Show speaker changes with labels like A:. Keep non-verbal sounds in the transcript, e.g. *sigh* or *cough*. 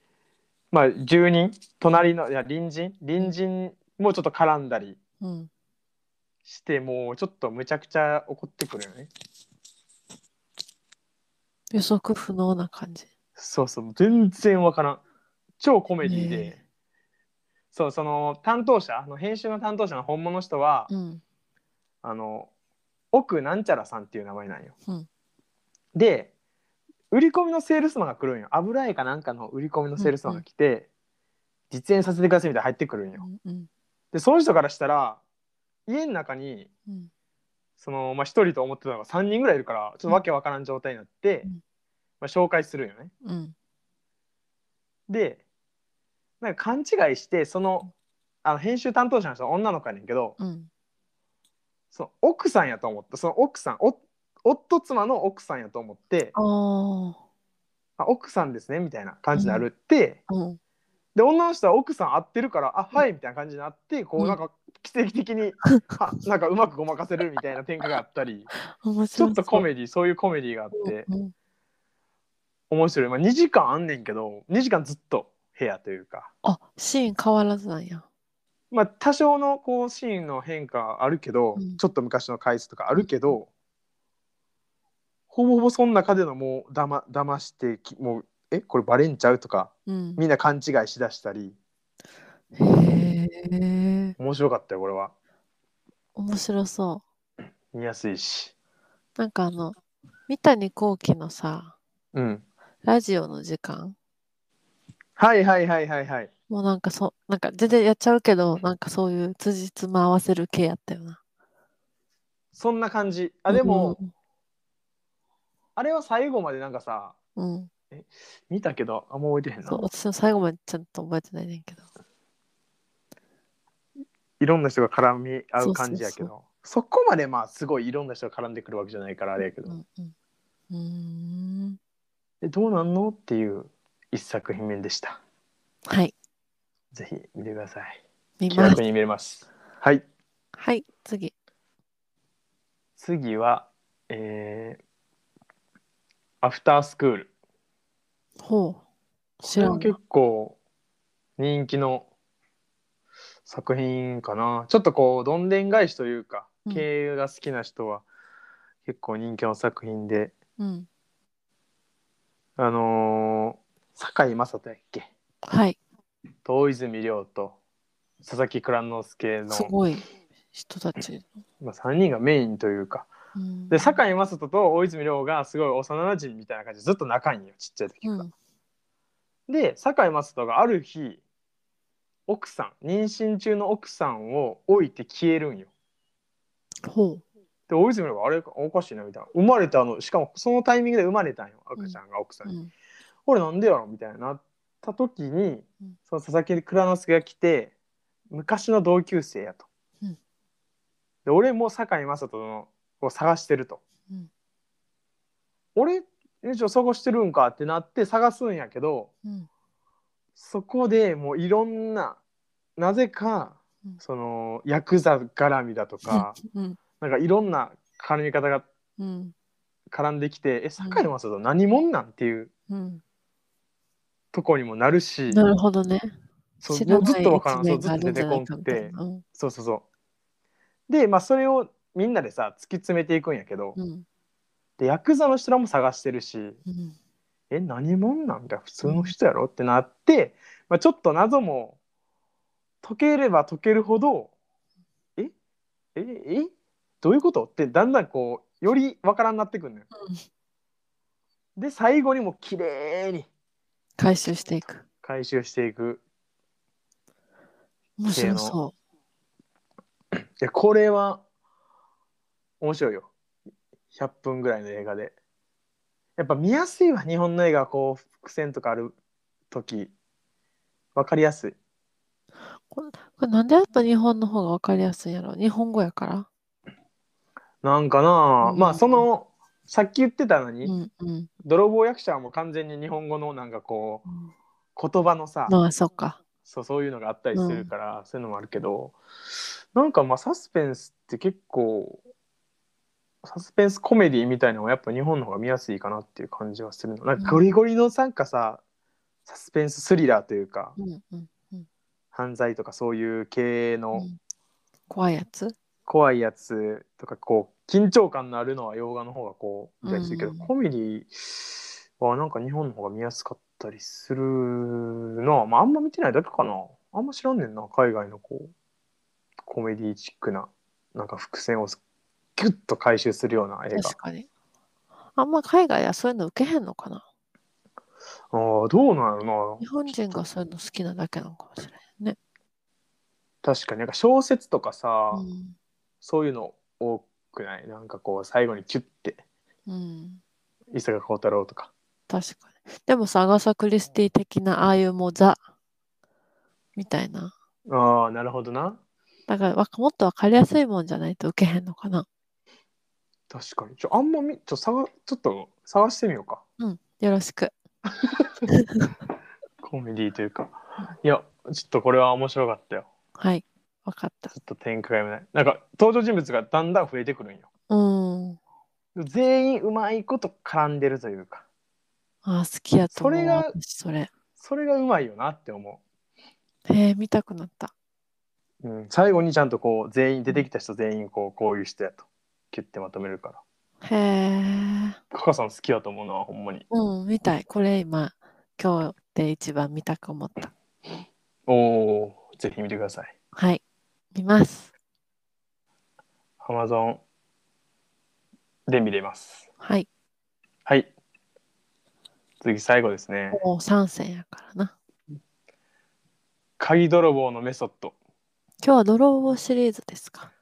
A: まあ、住人隣のいや隣人隣人もちょっと絡んだり
B: うん。
A: してもうちょっとむちゃくちゃ怒ってくるよね
B: 予測不能な感じ。
A: そうそう全然わからん超コメディで、
B: ね
A: そうその担当者あの編集の担当者の本物の人は、
B: うん。
A: あの奥なんちゃらさんっていう名前なんよ、
B: うん
A: で売り込みのセールスマンが来るんよ油絵かなんかの売り込みのセールスマンが来て、実演させてくださいみたいな入ってくるんよ
B: うん。
A: でその人からしたら家の中に
B: うん。
A: そのまあ、1人と思ってたのが3人ぐらいいるからちょっとわけわからん状態になって、
B: うん
A: まあ、紹介するんよね。
B: うん。
A: でなんか勘違いしてそのあの編集担当者の人は女の子やねんけど
B: うん。
A: その奥さんやと思ってその奥さんお夫妻の奥さんやと思って
B: ああ。
A: 「あ奥さんですね」みたいな感じになるって、
B: うん。
A: で女の人は奥さん会ってるから「あはい」みたいな感じになってこ
B: う
A: うんなんか奇跡
B: *laughs*
A: 的に、はなんかうまくごまかせるみたいな展開があったり
B: 面白
A: ち
B: *laughs* そう
A: ょっとコメディそういうコメディがあって。
B: うん。
A: 面白い、まあ、2時間あんねんけど2時間ずっと部屋というか、
B: あ、シーン変わらずなんや。
A: まあ、多少のこうシーンの変化あるけど、
B: うん
A: ちょっと昔の回数とかあるけど、ほぼほぼその中でのもうだま騙してきもうえこれバレんちゃうとか
B: うん。
A: みんな勘違いしだしたり
B: へえ。
A: 面白かったよこれは
B: 面白そう。
A: 見やすいし
B: なんかあの、三谷幸喜のさ、
A: うん
B: ラジオの時間
A: はいはいはいはいはい
B: もうなんかそ、なんか全然やっちゃうけど、なんかそういう辻褄合わせる系やったよな。
A: そんな感じあでも、
B: うん、
A: あれは最後までなんかさ
B: うん。
A: 見たけどあんま覚えてへんな
B: そう、私の最後までちゃんと覚えてないねんけど。
A: いろんな人が絡み合う感じやけどそ
B: そう
A: こまでまあすごいいろんな人が絡んでくるわけじゃないからあれやけど、
B: うんうん。うーん。
A: でどうなんのっていう一作品目でした
B: はい、
A: ぜひ見てください
B: 見
A: 気
B: ます
A: 楽。に見れますはい
B: はい、次。
A: 次はえー、アフタースクール
B: ほう。
A: こ
B: 知
A: れ
B: ら
A: は
B: ん。
A: 結構人気の作品かなちょっとこうどんでん返しというか、
B: うん
A: 経営が好きな人は結構人気の作品で
B: うん。
A: あのー、堺雅人やっけ
B: はい、
A: 大泉洋と佐々木蔵之介
B: す
A: の、
B: ごい人たち。
A: まあ、3人がメインというか
B: うん、
A: で堺雅人と大泉洋がすごい幼馴染みたいな感じでずっと仲いいんよちっちゃい時
B: う
A: から。
B: ん。
A: で堺雅人がある日奥さん妊娠中の奥さんを置いて消えるんよ。
B: ほ
A: で大泉洋があれおかしいなみたいな生まれたのしかもそのタイミングで生まれたんよ赤ちゃんが奥さん
B: う。う
A: に。
B: ん。
A: これなんでやろみたいになった時に、
B: うん
A: その佐々木蔵之介が来て昔の同級生やと。
B: うん
A: でで俺も堺雅人のを探してると。
B: うん
A: 俺えじゃあ探してるんかってなって探すんやけど
B: うん
A: そこでもういろんななぜか
B: うん
A: そのヤクザ絡みだ
B: *laughs*
A: とか
B: うん
A: なんかいろんな絡み方が
B: うん
A: 絡んできて「え堺雅人何者なん?」っていう
B: うん
A: とこにもなるし
B: なるほどね。
A: そう
B: 知
A: も
B: ら
A: うず
B: ない
A: っとわから
B: 一
A: んそう
B: 面
A: ず
B: があ
A: っと
B: る
A: 出
B: んじゃ
A: て
B: な
A: こ
B: い
A: ん
B: かみ
A: く
B: たい
A: て
B: な。うん
A: そうそうそうでまあそれをみんなでさ突き詰めていくんやけど、
B: うん
A: でヤクザの人らも探してるし
B: うん
A: え何者なんだ普通の人やろってなって、まあ、ちょっと謎も解ければ解けるほどえええどういうことってだんだんこうよりわからんなってくるのよ。で最後にもう綺麗に
B: 回収していく。
A: 回収していく。
B: 面白そ
A: いやこれは面白いよ。100分ぐらいの映画で。やっぱ見やすいわ日本の映画はこう伏線とかある時わかりやすい。
B: う。これこれなんでやっぱ日本の方がわかりやすいんやろ日本語やから。
A: なんかなあ、
B: うん
A: まあそのさっき言ってたのに、
B: うんうん。
A: 泥棒役者はもう完全に日本語のなんかこ
B: うん
A: う言葉のさ、
B: まあ、そっか。
A: そうそういうのがあったりするから、そういうのもあるけどなんかまあサスペンスって結構サスペンスコメディみたいなのはやっぱ日本の方が見やすいかなっていう感じはするのなんかゴリゴリのなんかさサスペンススリラーというか、
B: うんうんうん
A: 犯罪とかそういう系
B: う
A: の
B: ん。怖いやつ
A: 怖いやつとかこう緊張感のあるのは洋画の方がこう見たりするけど、
B: うん
A: コメディはなんか日本の方が見やすかったりするなまああんま見てないだけかなあんま知らんねんな海外のこうコメディチックななんか伏線をギュッと回収するような映
B: 確かに。あんま海外はそういうの受けへんのかな
A: 画ああどうなの
B: 日本人がそういうの好きなだけなのかもしれないね。
A: な確かになんか小説とかさ、
B: うん
A: そういうの多くないなんかこう最後にキュッて
B: うん、
A: 伊坂幸太郎とか
B: 確かに。でもさ、アガサ・クリスティ的な、ああいうもうザ、みたいな。
A: ああなるほどな
B: だからわ、もっとわかりやすいもんじゃないと受けへんのかな。
A: 確かに。ちょ、あんまみ、ちょ、さが、ちょっと探してみようか。
B: うん、よろしく。
A: コメディというか。いや、ちょっとこれは面白かったよ。
B: はい、わかった
A: ちょ。っと展開もない。なんか、登場人物がだんだん増えてくるんよ。
B: うん。
A: 全員うまいこと絡んでるというか。
B: あー、好きやと思う。
A: それが
B: 私それ。
A: それがうまいよなって思
B: へえ、見たくなった。
A: う。うん、最後にちゃんとこう、全員出てきた人全員こう、こういう人やと。キュッてまとめるから。
B: へえ。
A: カカさん好きやと思うな、ほんまに。
B: うん、見たい。これ今、今日で一番見たく思った。
A: おお、ぜひ見てください。
B: はい、見ます。
A: アマゾンで見れます。
B: はい、
A: はい。次、最後ですね。
B: もう参戦やからな。
A: 鍵泥棒のメソッド
B: 今日は泥棒シリーズですか。